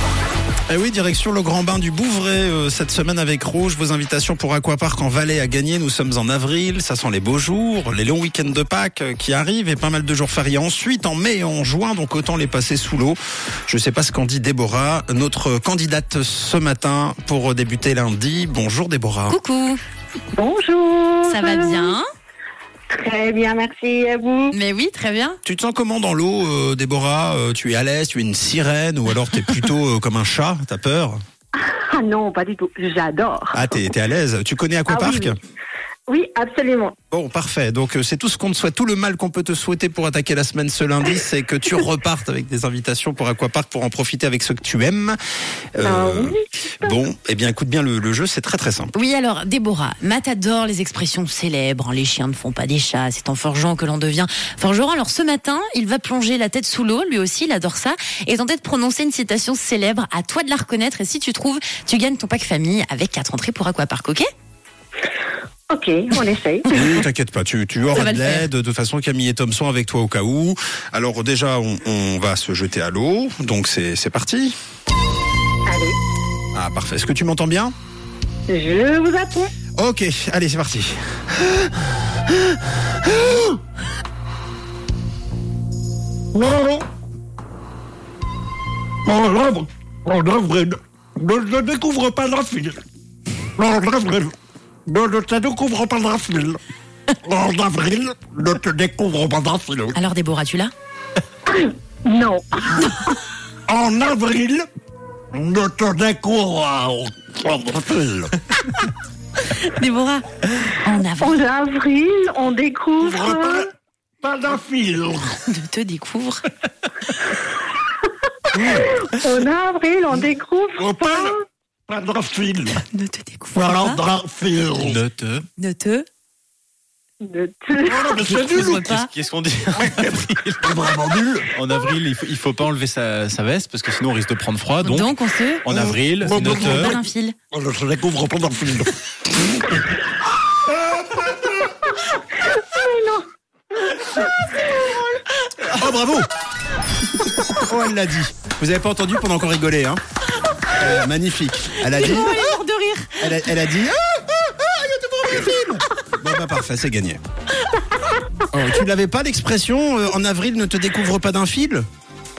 Eh oui, direction le Grand Bain du Bouvray euh, cette semaine avec Rouge. Vos invitations pour Aquapark en Valais à gagner. Nous sommes en avril, ça sent les beaux jours, les longs week-ends de Pâques euh, qui arrivent et pas mal de jours fériés ensuite en mai et en juin, donc autant les passer sous l'eau. Je sais pas ce qu'en dit Déborah, notre candidate ce matin pour euh, débuter lundi. Bonjour Déborah. Coucou, Bonjour. ça va bien Très bien, merci à vous. Mais oui, très bien. Tu te sens comment dans l'eau, euh, Déborah Euh, Tu es à l'aise, tu es une sirène ou alors t'es plutôt euh, comme un chat, t'as peur Ah non, pas du tout. J'adore. Ah, t'es t'es à l'aise. Tu connais Ah oui, Aquapark oui. Oui, absolument. Bon, parfait. Donc, euh, c'est tout ce qu'on te souhaite. Tout le mal qu'on peut te souhaiter pour attaquer la semaine ce lundi, c'est que tu repartes avec des invitations pour Aquapark pour en profiter avec ceux que tu aimes. Ben Euh, Ah oui. Bon, eh bien, écoute bien le, le jeu, c'est très très simple. Oui, alors, Déborah, Matt adore les expressions célèbres. hein. Les chiens ne font pas des chats, c'est en forgeant que l'on devient forgeron. Alors, ce matin, il va plonger la tête sous l'eau, lui aussi, il adore ça, et tenter de prononcer une citation célèbre. À toi de la reconnaître, et si tu trouves, tu gagnes ton pack famille avec quatre entrées pour Aquapark, ok Ok, on essaye. Oui, t'inquiète pas, tu, tu va auras de le faire. l'aide. De toute façon, Camille et Tom sont avec toi au cas où. Alors, déjà, on, on va se jeter à l'eau. Donc, c'est c'est parti. Allez, Ah, parfait. Est-ce que tu m'entends bien je vous attends. Ok, allez, c'est parti. Ne, ne découvre pas la file. En avril, ne, ne te découvre pas la file. En avril, ne te découvre pas la file. Alors, Déborah, tu l'as Non. En avril, ne te découvre pas la file. Déborah, en avant, En avril, on découvre. Pas, pas la file. ne te découvre. En avril, on découvre. Pas, pas la file. Ne te découvre Pas pas. la file. Ne te. Ne te de te- Non, non, mais c'est nul. découvre ou- pas. Qu'est-ce qu'on dit C'est vraiment nul. En avril, il faut, il faut pas enlever sa, sa veste parce que sinon on risque de prendre froid. Donc, Donc, on se. en avril, Bon, bon, notre- bon, Pas un fil. Ne te découvre pas la file. Oh, bravo Oh, elle l'a dit. Vous avez pas entendu pendant qu'on rigolait, hein Euh, Magnifique. Elle a dit. Oh, elle est morte de rire. Elle a, elle a dit Ah, ah, ah, il y a tout pour film Bon bah parfait, c'est gagné. Oh, tu l'avais pas l'expression euh, en avril ne te découvre pas d'un fil